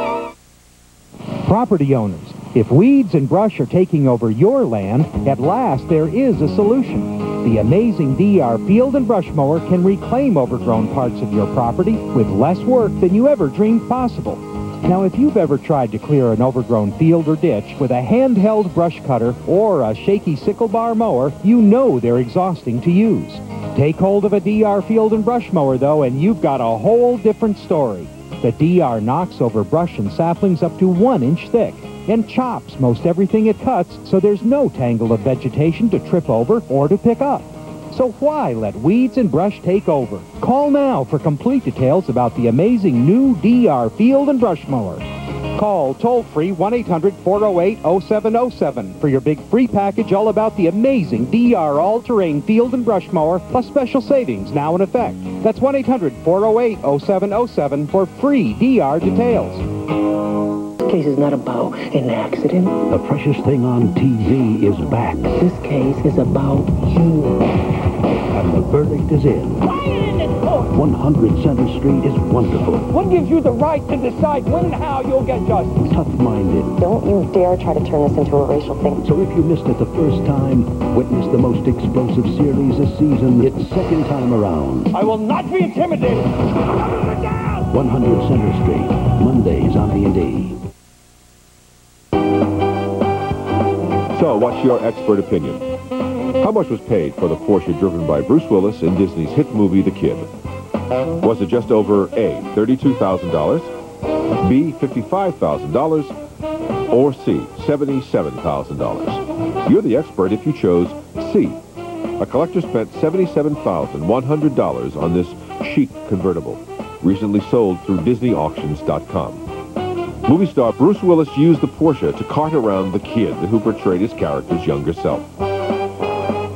Property owners, if weeds and brush are taking over your land, at last there is a solution. The amazing DR Field and Brush Mower can reclaim overgrown parts of your property with less work than you ever dreamed possible. Now, if you've ever tried to clear an overgrown field or ditch with a handheld brush cutter or a shaky sickle bar mower, you know they're exhausting to use. Take hold of a DR Field and Brush Mower, though, and you've got a whole different story. The DR knocks over brush and saplings up to one inch thick and chops most everything it cuts so there's no tangle of vegetation to trip over or to pick up. So why let weeds and brush take over? Call now for complete details about the amazing new DR Field and Brush Mower. Call toll-free 1-800-408-0707 for your big free package all about the amazing DR All-Terrain Field and Brush Mower plus special savings now in effect. That's 1-800-408-0707 for free DR details. This case is not about an accident. The precious thing on TV is back. This case is about you. And the verdict is in. 100 Centre Street is wonderful. What gives you the right to decide when and how you'll get justice? Tough-minded. Don't you dare try to turn this into a racial thing. So if you missed it the first time, witness the most explosive series this season. Its second time around. I will not be intimidated. 100 Centre Street, Mondays on A&E. So, what's your expert opinion? How much was paid for the Porsche driven by Bruce Willis in Disney's hit movie The Kid? Was it just over A, $32,000, B, $55,000, or C, $77,000? You're the expert if you chose C. A collector spent $77,100 on this chic convertible, recently sold through DisneyAuctions.com. Movie star Bruce Willis used the Porsche to cart around the kid who portrayed his character's younger self.